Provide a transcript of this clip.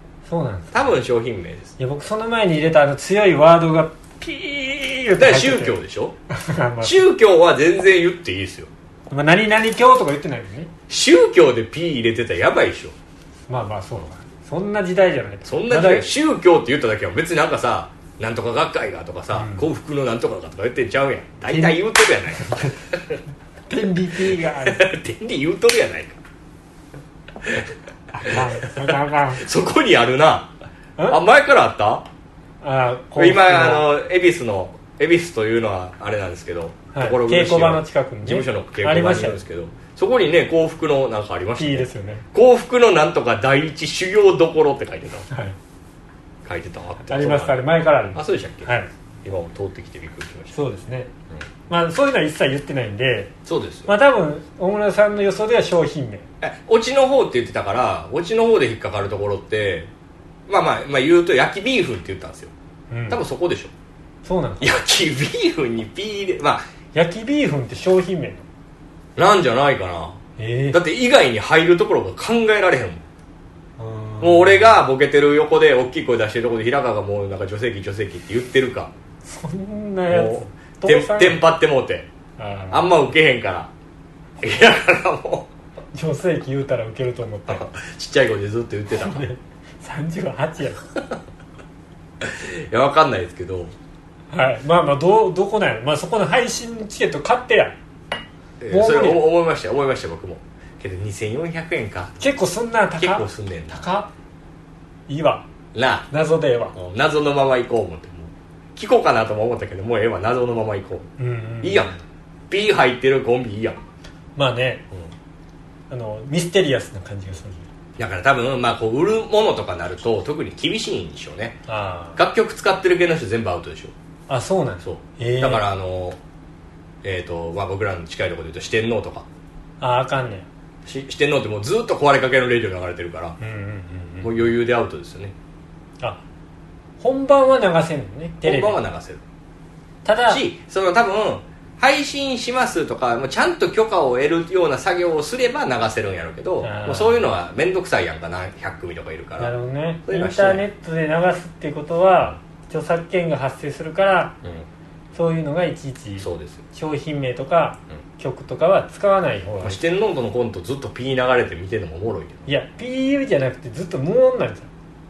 そうなんです多分商品名ですいや僕その前に入れたあの強いワードがピー言だっかて入らっ宗てて教でしょ まあま宗教は全然言っていいですよあ、まあ、何々教とか言ってないよね宗教で P 入れてたらやばいでしょまあまあそうかそんな時代じゃないそんなまだに宗教って言っただけは別になんかさなんとか学会がとかさ、うん幸福のなんとかがとか言ってんちゃうやん大体言うとるやないか天理系が ある天理言うとるやないかあかんあかんあかんそこにあるなうんあ前からあったあ今あの恵比寿の恵比寿というのはあれなんですけど、はい所苦しい稽古場の近くにね事務所の稽古場ありにまあしたるんよですけどそこにね幸福のなんかありました、 P ね、ですよね幸福のなんとか第一修行どころって書いてたはい書いてたあってありますあそうれ前からありまあすそうでしたっけ、はい今も通ってきてびっくりしましたそうですねうんまあそういうのは一切言ってないんでそうですよ、まあ多分大村さんの予想では商品名えオチの方って言ってたからオチの方で引っかかるところってまあまあ、まあ、言うと焼きビーフンって言ったんですようん多分そこでしょ、そうなの焼きビーフンにピー入れまあ焼きビーフンって商品名なのなんじゃないかなえだって以外に入るところが考えられへんもんももう俺がボケてる横で大きい声出してるところで平川がもうなんか女性器女性器って言ってるかそんなやもつうて父さんテンパってもうてああんまウケへんから平川がもー女性器言うたらウケると思ったうちっちゃい声でずっと言ってたいで38ややわかんないですけど、はいまあまあどうどこなんやまあそこの配信チケット買ってやえもーうそれ無理お思いました思いました僕もけど2400円か結構そんなん結構高すんねんな高いいわな謎でええわあ謎のまま行こう思ってもう聞こうかなとも思ったけどもうええわ謎のまま行こうんう、うんいいやん P 入ってるコンビいいやん、まあねあのミステリアスな感じがするだから多分、まあ、こう売るものとかなると特に厳しいんでしょうねあ楽曲使ってる系の人全部アウトでしょあそうなんですそう、へえだからあのえっ、と、まあ、僕らの近いところで言うと四天王とかああかんねんし四天王ってもうずっと壊れかけのレディオ流れてるから、うんうんうんもう余裕でアウトですよねあ本番は流せんのねテレビ本番は流せるただしその多分配信しますとかもうちゃんと許可を得るような作業をすれば流せるんやろうけどあーもうそういうのは面倒くさいやんかな100組とかいるかならるほどねそイうンいうのはしタないーネットで流すってことは著作権が発生するからうそういうのがいちいちんそうですよ商品名とか曲とかは使わない方まがあいい四天王とのコントずっと P 流れて見てるのもおもろいけどいや PU じゃなくてずっと無音なんじゃん